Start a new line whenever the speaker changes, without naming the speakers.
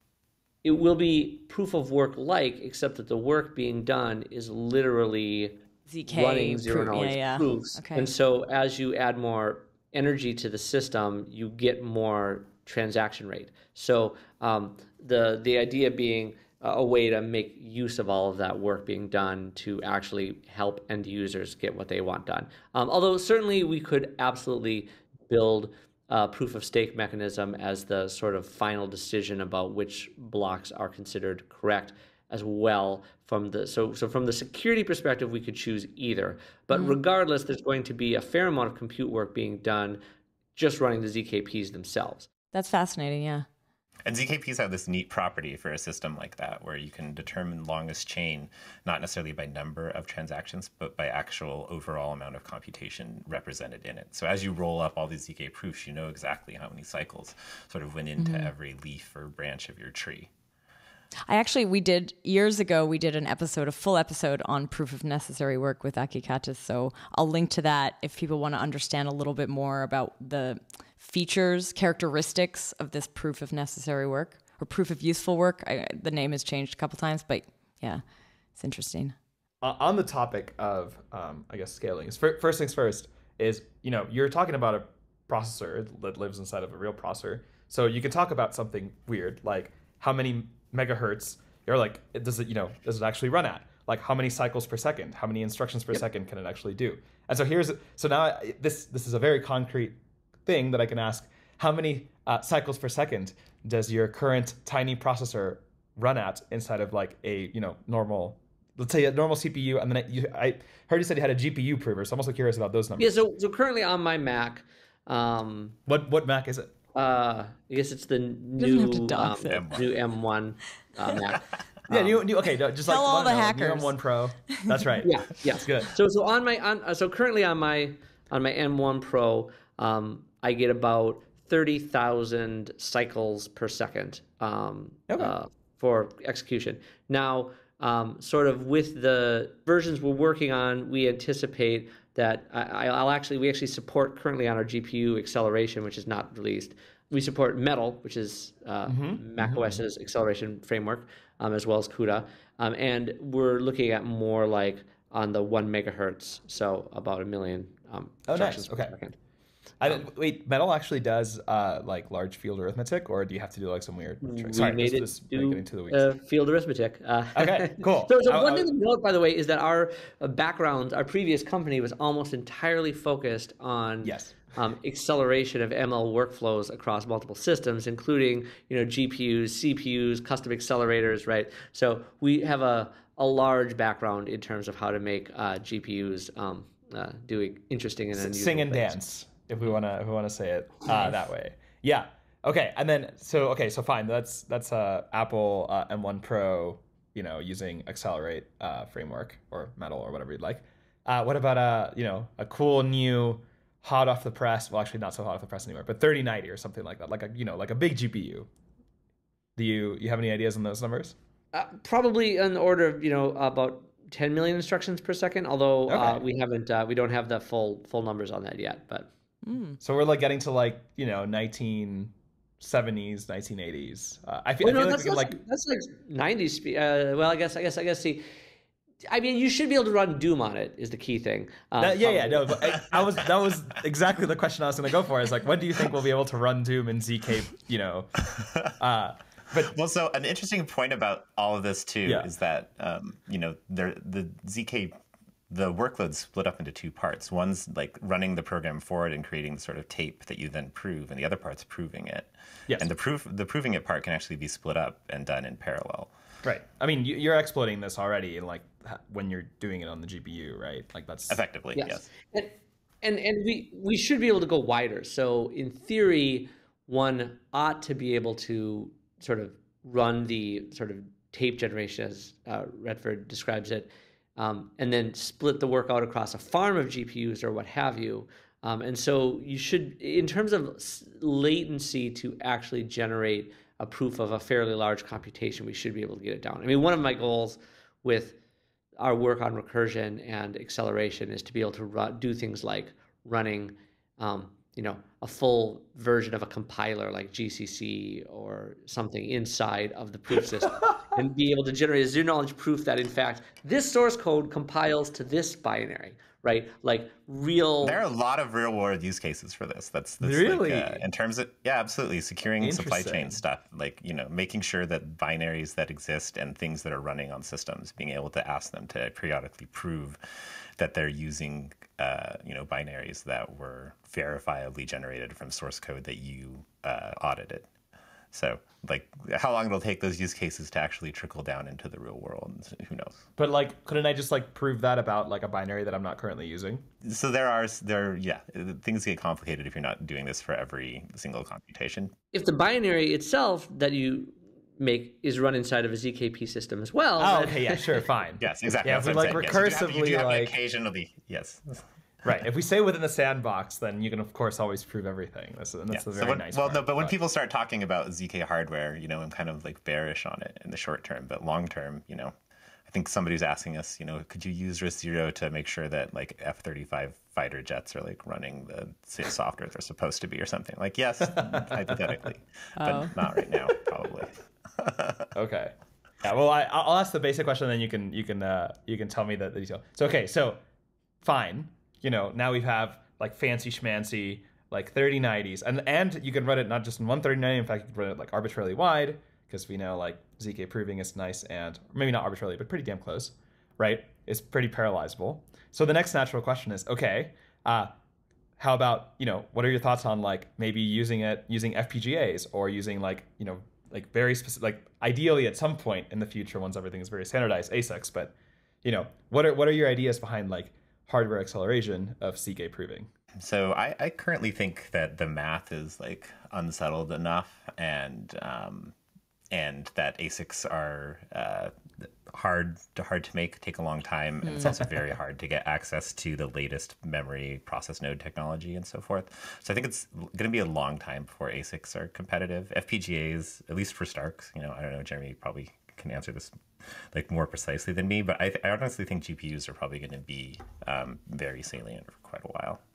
it will be proof of work like, except that the work being done is literally
ZK
running zero
proof-
knowledge
yeah, yeah.
proofs.
Okay.
And so as you add more energy to the system, you get more transaction rate. So um, the the idea being a way to make use of all of that work being done to actually help end users get what they want done. Um, although certainly we could absolutely build a proof of stake mechanism as the sort of final decision about which blocks are considered correct as well from the so so from the security perspective we could choose either but regardless there's going to be a fair amount of compute work being done just running the zkps themselves
that's fascinating yeah
And ZKPs have this neat property for a system like that, where you can determine longest chain not necessarily by number of transactions, but by actual overall amount of computation represented in it. So as you roll up all these ZK proofs, you know exactly how many cycles sort of went into mm-hmm. every leaf or branch of your tree.
I actually we did years ago we did an episode, a full episode on proof of necessary work with Akis Kattis. So I'll link to that if people want to understand a little bit more about the features, characteristics of this proof of necessary work or proof of useful work. I, the name has changed a couple times, but yeah, it's interesting.
Uh, on the topic of, um, I guess, scaling, is fir- first things first is, you know, you're talking about a processor that lives inside of a real processor. So you can talk about something weird, like how many megahertz, you're like, does it, you know, does it actually run at? Like how many cycles per second? How many instructions per second can it actually do? And so here's, so now I- this, this is a very concrete thing that I can ask, how many uh, cycles per second does your current tiny processor run at inside of like a, you know, normal let's say a normal CPU, and then you, I heard you said you had a GPU prover, so I'm also curious about those numbers.
Yeah, so so currently on my Mac, um,
What what Mac is it?
uh, I guess it's the new
to dox
um,
it.
new M1 uh, Mac.
Yeah, new, new, okay, no, just like
Tell all
one,
the
no, new
hackers.
M1 Pro. That's right.
Yeah, yeah.
That's good.
So so on my on uh, so currently on my on my M1 Pro, um, I get about thirty thousand cycles per second um,
Okay.
uh, for execution. Now, um, sort of with the versions we're working on, we anticipate that I, I'll actually we actually support currently on our GPU acceleration, which is not released. We support Metal, which is uh, Mac OS's acceleration framework, um, as well as CUDA, um, and we're looking at more like on the one megahertz, so about a million um,
Oh, nice.
instructions per
Okay.
second.
I didn't, wait, Metal actually does uh, like large field arithmetic, or do you have to do like some weird? trick? Sorry,
we made
this,
it do
getting to the weeds.
uh, field arithmetic. Uh,
Okay, cool.
so, so
I-
one
I-
thing to note, by the way, is that our uh, background, our previous company, was almost entirely focused on
Yes.
um, acceleration of ML workflows across multiple systems, including you know GPUs, CPUs, custom accelerators, right? So we have a a large background in terms of how to make uh, GPUs um, uh, do interesting and unusual
sing and
things.
dance if we want to if we want to say it uh, that way. Yeah. Okay and then so okay so fine that's that's uh apple uh, m1 pro you know using accelerate uh, framework or metal or whatever you'd like. Uh, what about uh you know a cool new hot off the press well actually not so hot off the press anymore but 3090 or something like that like a you know like a big gpu do you you have any ideas on those numbers?
Uh, probably on the order of you know about 10 million instructions per second. Although uh, we haven't, uh, we don't have the full full numbers on that yet. But
so we're like getting to like you know 1970s 1980s uh, i feel,
Oh,
I
no,
feel like
that's,
we like
that's like 90s. Uh, well, I guess, I guess, I guess. See, I mean, you should be able to run Doom on it. Is the key thing. Uh,
That- yeah, yeah, no, but I, I was that was exactly the question I was going to go for. Is like, when do you think we'll be able to run Doom in ZK? You know, uh, but
Well, so an interesting point about all of this too
Yeah.
is that um, you know there the ZK the workload's split up into two parts. One's like running the program forward and creating the sort of tape that you then prove, and the other part's proving it.
Yes.
And the proof the proving it part can actually be split up and done in parallel.
right. I mean, you, you're exploiting this already, like when you're doing it on the GPU, right? Like that's
Effectively,
Yes.
yes.
And, and and we we should be able to go wider. So in theory, one ought to be able to sort of run the sort of tape generation as uh, Retford describes it, um, and then split the work out across a farm of GPUs or what have you. Um, and so you should, in terms of latency to actually generate a proof of a fairly large computation, we should be able to get it down. I mean, one of my goals with our work on recursion and acceleration is to be able to do things like running, um, you know, a full version of a compiler like GCC or something inside of the proof system, and be able to generate a zero knowledge proof that in fact this source code compiles to this binary, right? Like real.
There are a lot of real world use cases for this. That's, that's
Really?
like, uh, in terms of yeah, absolutely securing supply chain stuff. Like you know, making sure that binaries that exist and things that are running on systems, being able to ask them to periodically prove that they're using uh, you know binaries that were verifiably generated from source code that you uh, audited. So like how long it'll take those use cases to actually trickle down into the real world, who knows?
But like, couldn't I just like prove that about like a binary that I'm not currently using?
So there are there yeah things get complicated if you're not doing this for every single computation.
if the binary itself that you make is run inside of a ZKP system as well.
Oh,
then-
okay, yeah, sure, fine.
Yes, exactly.
Yeah,
That's
if we
what
like
I'm saying. Yes, you do have- you do
recursively
have
like
occasionally yes.
right. If we stay within the sandbox, then you can of course always prove everything. That's, that's
Yeah.
a
So
very
when-
nice.
well,
part,
no, but when people start talking about ZK hardware, you know, I'm kind of like bearish on it in the short term, but long term, you know, I think somebody's asking us, you know, could you use RISC Zero to make sure that like F-35 fighter jets are like running the sa- software they're supposed to be or something? Like, yes, hypothetically, but not right now, probably.
Okay. Yeah. Well, I, I'll ask the basic question, then you can you can uh, you can tell me the, the detail. So okay, so fine. You know, now we have like fancy schmancy like 3090s, and and you can run it not just in one 3090. In fact, you can run it like arbitrarily wide because we know like zk proving is nice and maybe not arbitrarily, but pretty damn close, right? It's pretty parallelizable. So the next natural question is okay. Uh, how about you know what are your thoughts on like maybe using it using FPGAs or using like you know like very specific like ideally at some point in the future once everything is very standardized ASICs but you know what are what are your ideas behind like hardware acceleration of ZK proving
So I, I currently think that the math is like unsettled enough, and um, and that ASICs are uh, hard to hard to make, take a long time, and it's also very hard to get access to the latest memory process node technology and so forth. So I think it's going to be a long time before ASICs are competitive. FPGAs, at least for STARKs, you know, I don't know, Jeremy probably can answer this like more precisely than me, but I, I honestly think GPUs are probably going to be um, very salient for quite a while.